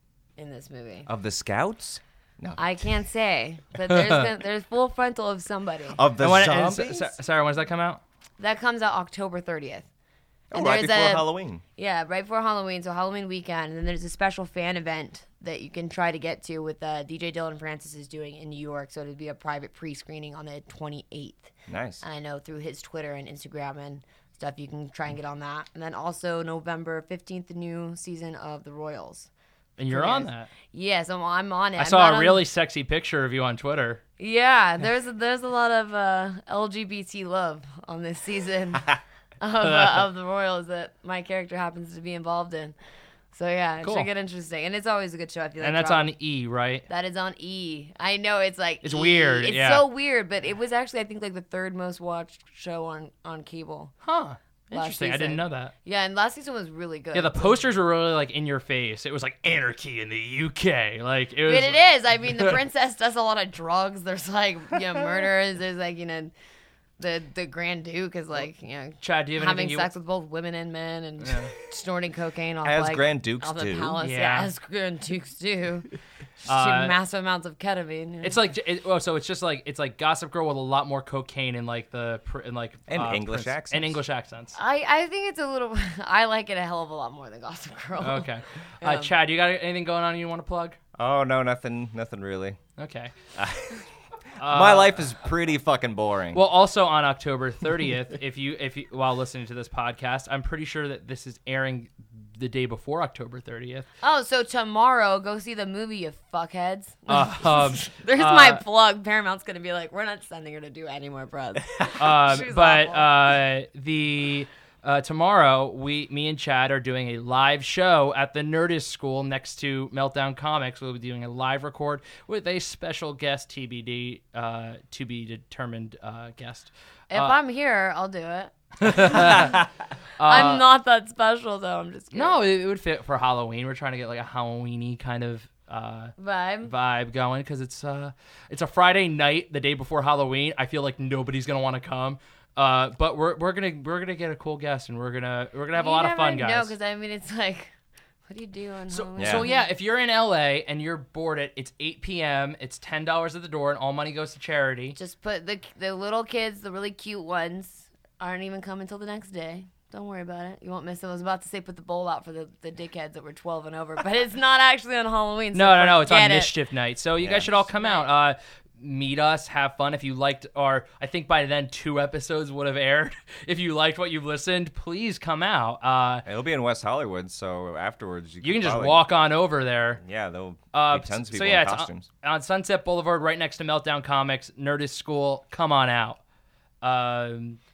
in this movie. of the Scouts. No, I can't say, but there's gonna, there's full frontal of somebody. of the And when- and zombies. Sa- Sa- Sarah, when does that come out? That comes out October 30th. oh, and right there's before a- Halloween. Yeah, right before Halloween, so Halloween weekend, and then there's a special fan event that you can try to get to with uh, DJ Dylan Francis is doing in New York. So it'd be a private pre-screening on the 28th. Nice. And I know through his Twitter and Instagram and stuff, you can try and get on that. And then also November 15th, the new season of The Royals. And you're on that. Yes, I'm, I'm on it. I I'm saw not a on- really sexy picture of you on Twitter. Yeah, there's there's a lot of uh, LGBT love on this season of, uh, of the Royals that my character happens to be involved in. So yeah, it Cool. should get interesting, and it's always a good show. I feel like And that's drama. on E, right? that is on E. I know it's like It's E. weird, It's yeah. so weird, but it was actually I think like the third most watched show on on cable. Huh. Last Interesting. I didn't season. know that. Yeah, and last season was really good. Yeah, the posters were really like in your face. It was like anarchy in the UK. Like it was. But it is. I mean, the princess does a lot of drugs. There's like you know murders. There's like you know, the the Grand Duke is like you know Chad, do you have having anything you? sex with both women and men and snorting cocaine off As like, Grand Dukes off the do. palace. Yeah. Yeah. as Grand Dukes do. Just Uh, massive amounts of ketamine. It's like j- it, oh, so it's just like it's like Gossip Girl with a lot more cocaine and like the pr- and like uh, And English and accents. English accents. I, I think it's a little. I like it a hell of a lot more than Gossip Girl. Okay, uh, Chad, you got anything going on you want to plug? Oh no, nothing, nothing really. Okay. My life is pretty fucking boring. Uh, Well, also on October 30th, if you if you while listening to this podcast, I'm pretty sure that this is airing the day before October 30th. Oh, so tomorrow go see the movie, you fuckheads. Um, There's uh, my plug. Paramount's gonna be like, we're not sending her to do any more press. um, She's but awful. uh, the uh, tomorrow we me and Chad are doing a live show at the Nerdist School next to Meltdown Comics. We'll be doing a live record with a special guest TBD uh, to be determined uh, guest. If I'm here, I'll do it. I'm not that special though. I'm just kidding. No, it, it would fit for Halloween. We're trying to get like a Halloweeny kind of. Uh, vibe. vibe going because it's uh it's a Friday night, the day before Halloween. I feel like nobody's gonna want to come. Uh, but we're we're gonna we're gonna get a cool guest and we're gonna we're gonna have a lot of fun, guys. because I mean, it's like, what do you do on so, Halloween? so yeah, if you're in LA and you're bored, at it's 8 p.m. It's ten dollars at the door, and all money goes to charity. Just put the the little kids, the really cute ones, aren't even coming until the next day. Don't worry about it. You won't miss it. I was about to say put the bowl out for the, the dickheads that were 12 and over, but it's not actually on Halloween. So No, no, no. It's on forget it. Mischief Night. So you Yeah. guys should all come out. Uh, meet us, have fun. If you liked our, I think by then two episodes would have aired. If you liked what you've listened, please come out. Uh, It'll be in West Hollywood, so afterwards you can just probably- walk on over there. Yeah, there'll Uh, be tons of so people yeah, in it's on- costumes. on, Sunset Boulevard, right next to Meltdown Comics, Nerdist School. Come on out, um,